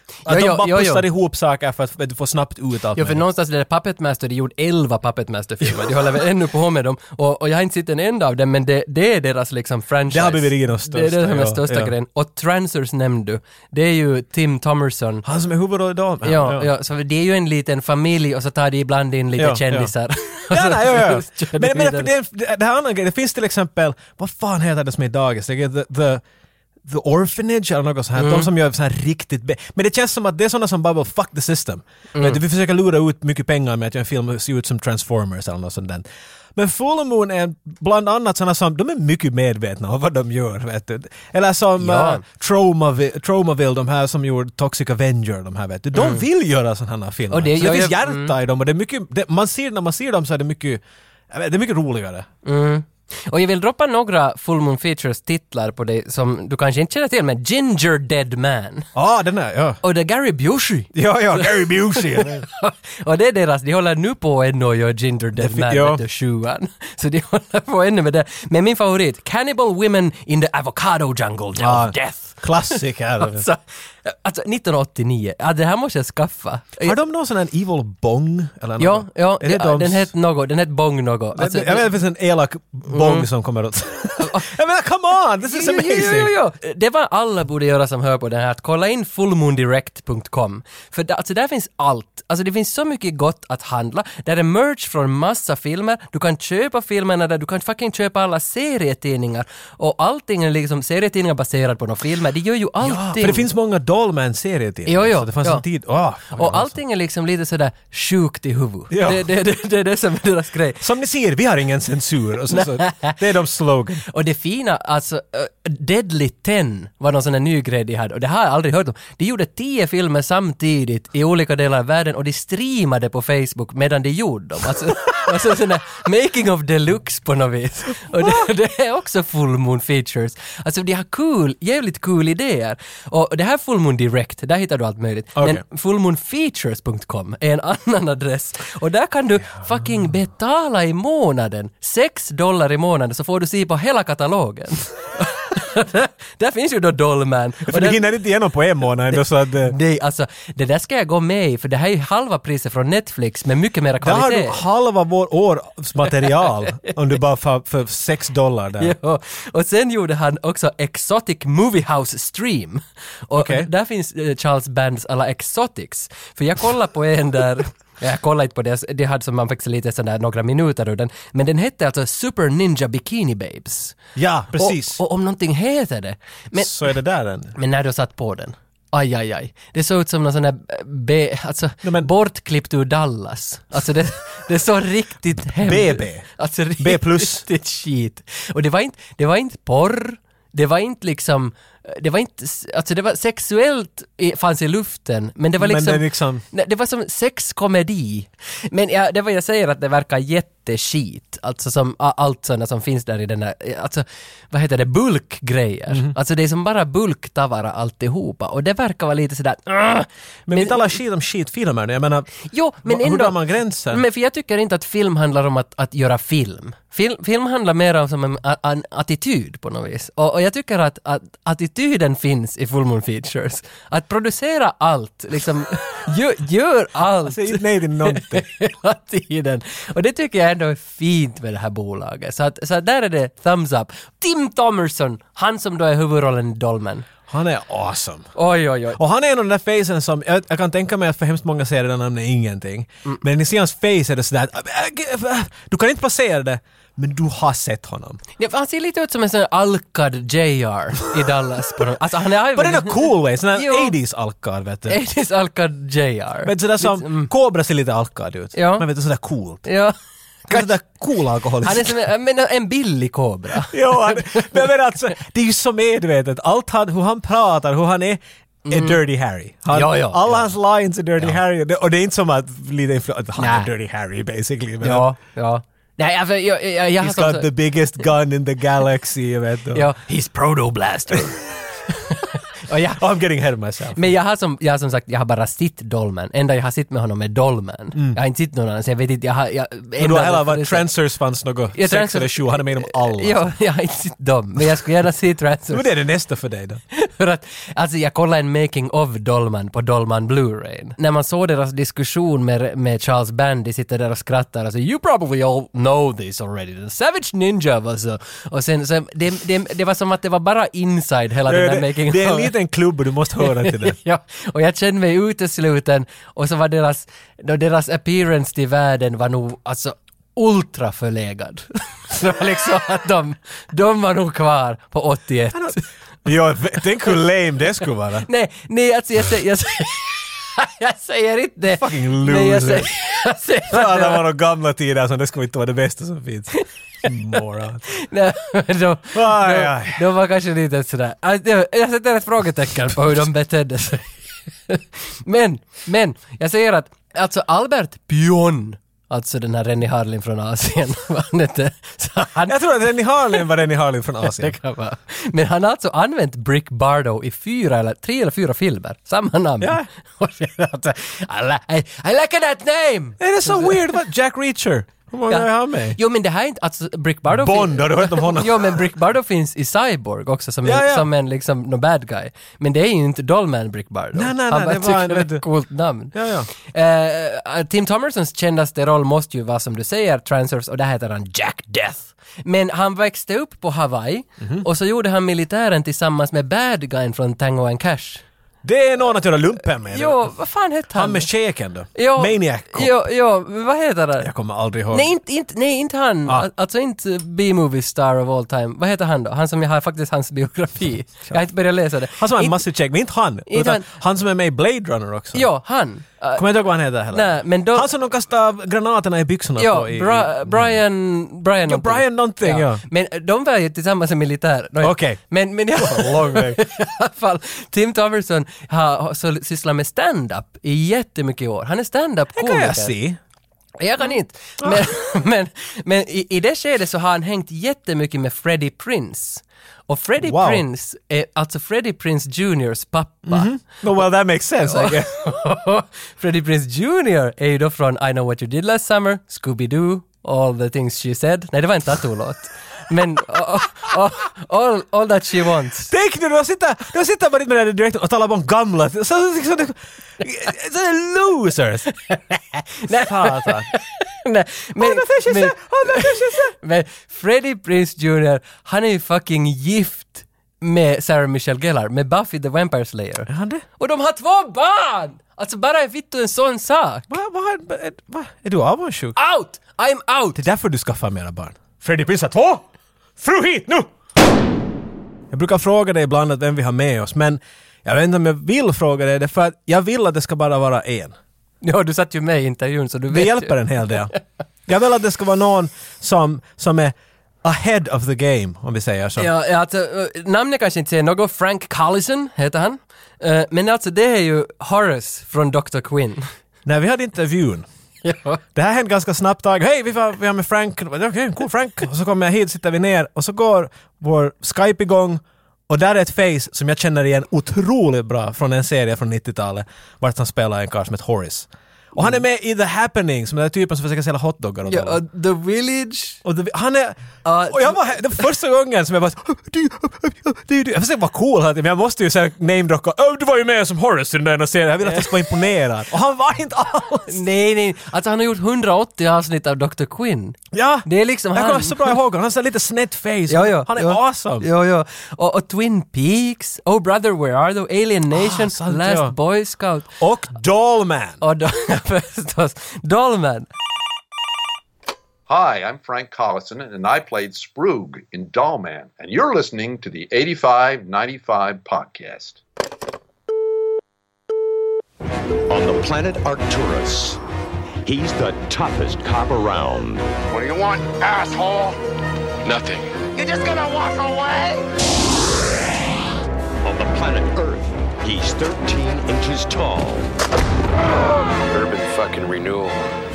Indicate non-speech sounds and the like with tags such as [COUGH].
Att Jo, jo, de bara jo, jo. pussar ihop saker för att för att få snabbt ut allt. Ja, för möjligt. någonstans det där Puppet Master, de gjorde elva Puppet Master-filmer. De håller väl ännu på med dem. Och, och jag har inte sett en enda av dem, men det, det är deras liksom franchise. Det har blivit Rinos Det är det som är största, ja, största ja. grejen. Och Transers nämnde du. Det är ju Tim Thomerson. Han som är huvudroll i Dollman. Ja, ja. så det är ju en liten familj och så tar de ibland in lite Ja, ja. kändisar. [LAUGHS] Och Ja, så- nej, ja, så ja. Alltså, kör de Men, men vidare. det, det, det här andra grejen, det finns till exempel, vad fan heter det som är dagis? Det är the, the, the Orphanage eller något sånt här. Mm. De som gör så här riktigt be- Men det känns som att det är sådana som bara fuck the system. Mm. Vet du, vi försöker lura ut mycket pengar med att göra en film och se ut som Transformers eller något sånt där. Men Full Moon är bland annat sådana som, de är mycket medvetna om vad de gör. Vet du. Eller som Ja. eh, Traumavi- Traumaville, de här som gjorde Toxic Avenger, de här vet du. De Mm. vill göra sådana här filmer. Och det så det gör finns ju- Mm. hjärta i dem och det är mycket, det, man ser, när man ser dem så är det mycket, jag vet, det är mycket roligare. Och jag vill droppa några Full Moon Features-titlar på dig som du kanske inte känner till, men Ginger Dead Man. Ja, ah, den där, ja. Och det är Gary Busey. Ja, ja, Gary Busey. och det är deras, de håller nu på ännu och gör Ginger Dead fi- Man ja. med the sjuan. Så de håller på ännu med det. Men min favorit, Cannibal Women in the Avocado Jungle, Day Ah. of Death. Klassiker. Alltså, alltså 1989, ja, det här måste jag skaffa. Har de någon sån här Evil Bong? Eller något? Ja, ja, Är det ja, de- den hette något, den hette Bong något. Alltså, Mm. jag vet att det finns en elak bong som kommer [LAUGHS] åt... jag menar, come on! This [LAUGHS] is Jo, jo, jo, amazing! jo, jo. Det var alla borde göra som hör på den här, att kolla in fullmoondirect.com. För da, alltså där finns allt. Alltså det finns så mycket gott att handla. Där är merch från massa filmer, du kan köpa filmerna där, du kan fucking köpa alla serietidningar. Och allting är liksom serietidningar baserat på några filmer, det gör ju Ja, allting. för det finns många Dollman-serietidningar. Jo, jo, så det fanns ja. en tid... Ah, Och allting är liksom lite sådär sjukt i huvudet. Ja. Det, det, det, det är det som är deras grej. Som ni ser, vi har ingen censur. Och [LAUGHS] så, så, det är de slogan. Mm. Och det fina, alltså eh, Deadly Ten var någon sån där ny grej de hade och det har jag aldrig hört om. De gjorde tio filmer samtidigt i olika delar av världen och de streamade på Facebook medan de gjorde dem. Alltså, [LAUGHS] alltså sån där making of deluxe på något vis. Och det, [LAUGHS] det är också full moon features. Alltså de har cool, jävligt cool idéer. Och det här full moon direct, där hittar du allt möjligt. Okej. Men fullmoonfeatures.com är en annan adress. Och där kan du fucking betala i månaden. 6 dollar i månaden så får du se på hela katalogen. [LAUGHS] där, där finns ju då Dollman. Och För du där- hinner inte igenom på en månad ändå så att... eh, Nej, alltså det där ska jag gå med i för det här är ju halva priset från Netflix med mycket mera Där har kvalitet. du halva vår års [LAUGHS] material om du bara får för 6 dollar där. Ja, och sen gjorde han också Exotic Movie House Stream. Och Okej. där finns eh, Charles Bands alla Exotics. För jag kollade på en [LAUGHS] där, jag kollade inte på det, det hade som man fick se lite sådär några minuter ur den, men den hette alltså Super Ninja Bikini Babes. Ja, precis. Och, och om någonting heter det. Men, så är det där den. men när du satt på den, aj aj aj, det såg ut som någon sån där eh, B, alltså men- bortklippt ur Dallas. Alltså det, det såg riktigt hemskt ut. BB. Alltså riktigt B plus. riktigt [LAUGHS] skit. Och det var inte, det var inte porr, det var inte liksom, det var inte, alltså det var sexuellt i, fanns i luften, men det var Men liksom, det är liksom- Nej, det var som sexkomedi. Men ja, det var jag säger att det verkar jätteskit, alltså som a- allt sådana som finns där i den där, alltså vad heter det, bulkgrejer. Mhm. Alltså det är som bara bulktavara alltihopa och det verkar vara lite sådär, "Ugh." Men vi talar skit om skitfilmer nu. Jag menar, Jo, men hur ändå... drar man gränsen? Men för jag tycker inte att film handlar om att, att göra film. film. Film handlar mer om som en, en attityd på något vis. Och, och jag tycker att, att attityden finns i Full Moon Features. Att producera allt, liksom, gör, gör allt Säg nej till någonting. [LAUGHS] hela tiden. Och det tycker jag ändå är fint med det här bolaget. Så, att, så att där är det thumbs up. Tim Thomerson, han som då är huvudrollen i Dolmen. Han är awesome. Oj, oj, oj. Och han är en av de där facen som, jag, jag kan tänka mig att för hemskt många ser det där namnet ingenting. Mm. Men ni ser hans face är det sådär, att, äh, äh, du kan inte placera det, men du har sett honom. Ja, Han ser lite ut som en sån alkad JR i Dallas. På något- alltså han är But [LAUGHS] in a cool way, sån här Jo. Eh, 80s alkad vet du. 80s alkad JR. Men sådär som, Kobra ser lite alkad ut. mm. Ja. Men vet du, sådär coolt. ja. Sådär cool alkoholist. Han är som en, men en billig kobra. [LAUGHS] Jo, han, men jag menar alltså, det är ju så medvetet. Allt han, hur han pratar, hur han är, är Dirty Harry. Han, Mm. Ja, ja, alla ja. hans lines är Dirty Harry. Det- Och det är inte som att lite influ- att han Nej. är Dirty Harry basically. Men Ja, ja. Nej, alltså, jag, jag, jag He's got the biggest gun in the galaxy, jag vet du. ja. He's [LAUGHS] protoblaster. och jag, Oh, I'm getting ahead of myself. men jag har, som, jag har som sagt, jag har bara sett Dolmen. Enda jag har sett med honom är Dolmen. Jag har inte sett någon annan, så jag vet inte. Jag har, jag, Men Mm. du har hela varit trans Transers fanns något Ja, sex Transers- eller sju, han är med i dem alla. Ja, [LAUGHS] jag har inte sett dem, men jag skulle gärna se Transers. [LAUGHS] Men det är det nästa för dig då. För att, alltså jag kollade en Making of Dolman på Dolman Blu-ray. När man såg deras diskussion med, med Charles Band, de sitter där och skrattar och säger “You probably all know this already, the Savage Ninja” var så. Och sen, så, det, det, det var som att det var bara inside hela den där Det, Making det är of. en liten klubb och du måste höra [LAUGHS] till det. ja, och jag kände mig utesluten och så var deras, då deras appearance till världen var nog alltså ultra [LAUGHS] förlegad. det var liksom att de, de var nog kvar på 81. Jo, tänk hur lame det skulle vara. Nej, nej alltså jag säger... Jag säger [LAUGHS] jag säger inte det. Fucking Nej, jag loser. säger, [LAUGHS] jag säger att Fan, det det var, var de gamla tider som det skulle inte vara det bästa som finns. Moron. nej, [LAUGHS] de, Aj, de, aj. de var kanske lite sådär. Alltså, jag- jag sätter ett frågetecken på hur de betedde sig. [LAUGHS] Men, men, jag säger att alltså Albert Pion, alltså den här Rennie Harlin från Asien, [LAUGHS] vad han hette, så han Jag tror att Rennie Harlin var Rennie Harlin från Asien. Det kan vara. [LAUGHS] Men han har alltså använt Brick Bardo i fyra eller tre eller fyra filmer. Samma namn. [LAUGHS] Ja. Och sen alltså, I, li- I, I like that name! Är det så weird? Vad- Jack Reacher? Vad är han med? Jo men det här är inte, alltså Brick Bardo... fin- Bond, har du hört om honom? [LAUGHS] jo men Brick Bardo finns i Cyborg också som, Ja, en, ja. som en liksom, no bad guy. Men det är ju inte Dollman Brick Bardo. Nej, nej, han bara nej, det var tycker en- det är ett coolt namn. Ja, ja. Eh, Tim Thomersons kändaste roll måste ju vara som du säger, Transers, och där heter han Jack Death. Men han växte upp på Hawaii Mhm. och så gjorde han militären tillsammans med bad guyn från Tango and Cash. Det är någon att göra lumpen med. Jo, vad fan hette han? Han med käken då? Jo, Maniac Cop. Jo, jo, vad heter han? Jag kommer aldrig ihåg. Nej, inte, inte, nej, inte han. Ah. Alltså inte B-movie star of all time. Vad heter han då? Han som jag har faktiskt hans [LAUGHS] biografi. Jag har inte börjat läsa det. han som har en Inte- massiv käk, men inte han. utan han. han. som är med i Blade Runner också. Ja, han. Uh, Kommer jag inte ihåg vad han heter heller. Nej, men då- Han som de kastar granaterna i byxorna ja, på. I, Bra, Brian... Brian Ja, Brian någonting, ja. Men eh, de var ju tillsammans i militär. Nå, Okej. Men, men jag... [LAUGHS] Lång väg. I alla fall, Tim Thomerson har, har så, sysslar med stand-up i jättemycket år. Han är Det kan stand-up-komiker. jag se. Jag kan inte. Men, men, [LAUGHS] men i, i det skedet så har han hängt jättemycket med Freddie Prince. Och Freddie Wow. Prince är alltså Freddie Prince Juniors pappa. No, well that makes sense. I guess. [LAUGHS] Freddie Prince Jr är ju då från I know what you did last summer, Scooby-Doo, All the things she said. Nej, det var en Tattoo-låt. Men [LAUGHS] oh, oh, oh, all, all that she wants. Tänk nu, de sitter, de sitter bara med den här direktorn och talar om gamla... Så, så, så, så, så losers! Satan. Nej, [LAUGHS] men, Andra kanske men, så, andra kanske så. men Freddie Prince Jr, han är ju fucking gift med Sarah Michelle Gellar, med Buffy the Vampire Slayer. Är han det? Och de har två barn! Alltså bara vittu en sån sak. Va, va, va, va? Är du avundsjuk? Out! I'm out! Det är därför du skaffar mera barn. Freddie Prince har två! Fru hit nu! Jag brukar fråga dig ibland att vem vi har med oss, men jag vet inte om jag vill fråga dig det, för att jag vill att det ska bara vara en. Ja, du satt ju med i intervjun så du vet Det ju. hjälper en hel del. Jag vill att det ska vara någon som, som är ahead of the game, om vi säger så. Ja, ja, alltså, eh, namnet kanske inte säger något. Frank Collison heter han. Eh, Men alltså det är ju Horace från Dr. Quinn. När vi hade intervjun, [LAUGHS] ja. det här hände ganska snabbt. tag. Hej, vi var, vi var med Frank. Okej, cool Frank. Och så kommer jag hit, sitter vi ner och så går vår Skype igång och där är ett face som jag känner igen otroligt bra från en serie från 90-talet vart han spelar en karl som heter Horace. Och han är med i The Happening, som den där typen som försöker sälja hotdoggar åt alla. ja, och The Village. Och det, han är... Ja, och jag var här- det var första gången som jag bara så, du, du, du. Jag försökte vara cool här, men jag måste ju säga namedroppa. Oh, du var ju med som Horace i den där ena serien. Jag ville att jag skulle vara imponerad. Och han var inte alls! Nej, nej. Alltså han har gjort 180 avsnitt av Dr. Quinn. Ja! Det är liksom jag kommer han. så bra ihåg honom. Han har så här lite snett face. Ja, ja, han är ja. awesome! Ja, ja. Och, och Twin Peaks, Oh Brother Where Are Thou, Alien Nation, Ah, sant, Last ja. Boy Scout. Och Dollman! Och då, [LAUGHS] förstås, Dollman. Hi, I'm Frank Collison, and I played Sprug in Dollman, and you're listening to the 8595 podcast. on the planet Arcturus. He's the toughest cop around. What do you want, asshole? Nothing. You're just gonna walk away? On the planet Earth, he's 13 inches tall. urban fucking renewal.